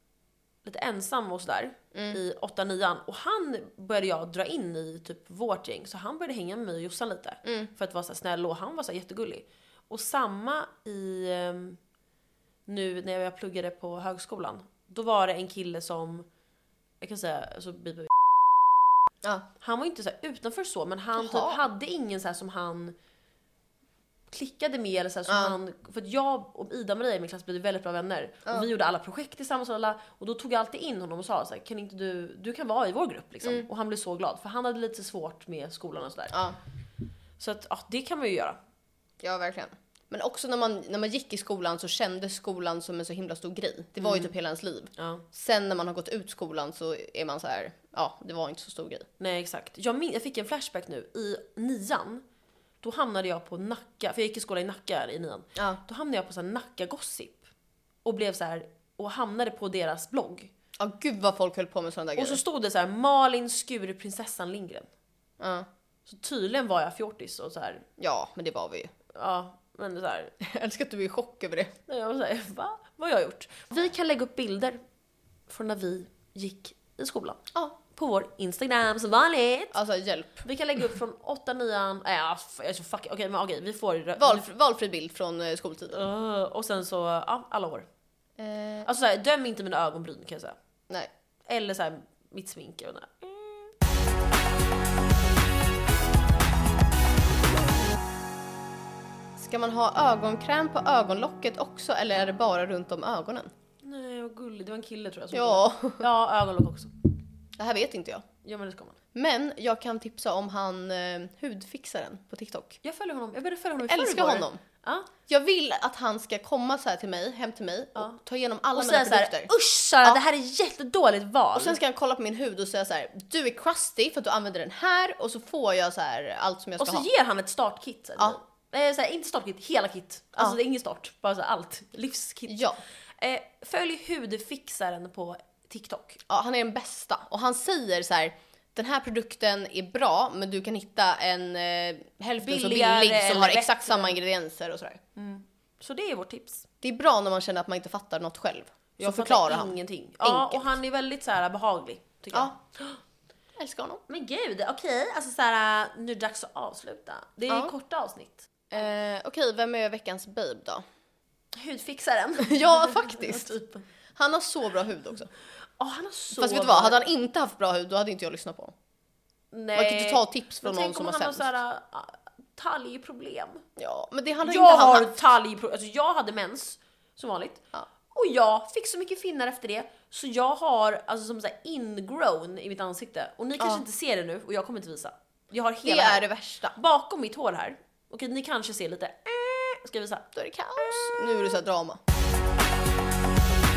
lite ensam och sådär i 8 9 och han började jag dra in i typ vårt gäng så han började hänga med mig och Jossan lite för att vara så här snäll och han var så här jättegullig. Och samma i ehm, nu när jag pluggade på högskolan. Då var det en kille som, jag kan säga, alltså, beep, Ja. han var inte så här utanför så men han typ Jaha. hade ingen så här som han klickade med eller så här som Ja. han, för att jag och Ida-Maria i min klass blev väldigt bra vänner och vi gjorde alla projekt tillsammans och alla och då tog jag alltid in honom och sa så här, kan inte du, du kan vara i vår grupp liksom. Mm. Och han blev så glad för han hade lite svårt med skolan och sådär. ja. Så att ja, det kan man ju göra. Ja, verkligen. Men också när man, när man gick i skolan så kändes skolan som en så himla stor grej. Det var ju typ hela ens liv. Ja. Sen när man har gått ut skolan så är man så här, ja, det var inte så stor grej. Nej exakt. Jag, min- jag fick en flashback nu. I nian, då hamnade jag på Nacka, för jag gick i skola i Nacka i nian. Ja. Då hamnade jag på så här Nacka Gossip. Och blev så här och hamnade på deras blogg. Ja gud vad folk höll på med sådana där Och så grejer. stod det så här Malin Skur prinsessan Lindgren. Ja. Så tydligen var jag fjortis och så här, ja men det var vi ju. ja men så här, Jag älskar att du är i chock över det. Nej, Jag var såhär, va? Vad har jag gjort? Vi kan lägga upp bilder från när vi gick i skolan. Ja. På vår Instagram som vanligt. Alltså hjälp. Vi kan lägga upp från 8, 9, nej äh, jag är så fuck, okej men okej vi får rö- Valfri, valfri bild från eh, skoltiden. Öh, och sen så, ja alla år. Eh, Alltså såhär, döm inte mina ögonbryn kan jag säga. nej. Eller såhär mitt smink och det. där. Ska man ha ögonkräm på ögonlocket också eller är det bara runt om ögonen? Nej vad gulligt, det var en kille tror jag som Ja, ja ögonlock också. det här vet inte jag. Ja men det ska man. Men jag kan tipsa om han eh, hudfixaren på TikTok. Jag följer honom, jag började följa honom i Jag älskar förrgår. honom. Ja. Jag vill att han ska komma så här till mig, hem till mig Ja. och ta igenom alla Och mina säga produkter. såhär, usch Sara Ja. det här är jättedåligt val. Och sen ska han kolla på min hud och säga så här: du är crusty för att du använder den här och så får jag så här allt som jag Och ska så ha. ger han ett startkit. Så här, Ja. Eh, så här, inte startkit, hela kit. Alltså Ja. det är ingen start, bara så här, allt. Livskit. Ja. Eh, följ hudfixaren på TikTok. ja, han är den bästa. Och han säger så här: den här produkten är bra men du kan hitta en eh, hälften så Billigare billig som eller har exakt bättre. samma ingredienser och sådär. Så det är vårt tips. Det är bra när man känner att man inte fattar något själv. Så Jag förklarar fattar han. ingenting. Ja, och Enkelt. han är väldigt så här, behaglig. Tycker Ja. jag. Jag älskar honom. Men gud, okej. Alltså så här, nu är det dags att avsluta. Det är Ja. korta avsnitt. Eh, Okej, vem är veckans babe då? Hudfixaren. Ja, faktiskt. typ. Han har så bra hud också. Åh, han har så Fast vet du vad, hade bra- han inte haft bra hud då hade inte jag lyssnat på honom. Nej. Man kan ju inte ta tips Men från någon tänk som om har han har sämst. så här, äh, talgproblem. Ja, men det hade jag inte han har haft. talgproblem, alltså jag hade mens som vanligt. Ja. Och jag fick så mycket finnar efter det så jag har alltså som så här ingrown i mitt ansikte. Och ni kanske Ja. inte ser det nu och jag kommer inte visa. Jag har Det hela är här. det värsta. bakom mitt hår här. Okej ni kanske ser lite, äh, ska jag visa? Då är det kaos. Nu är det så här drama.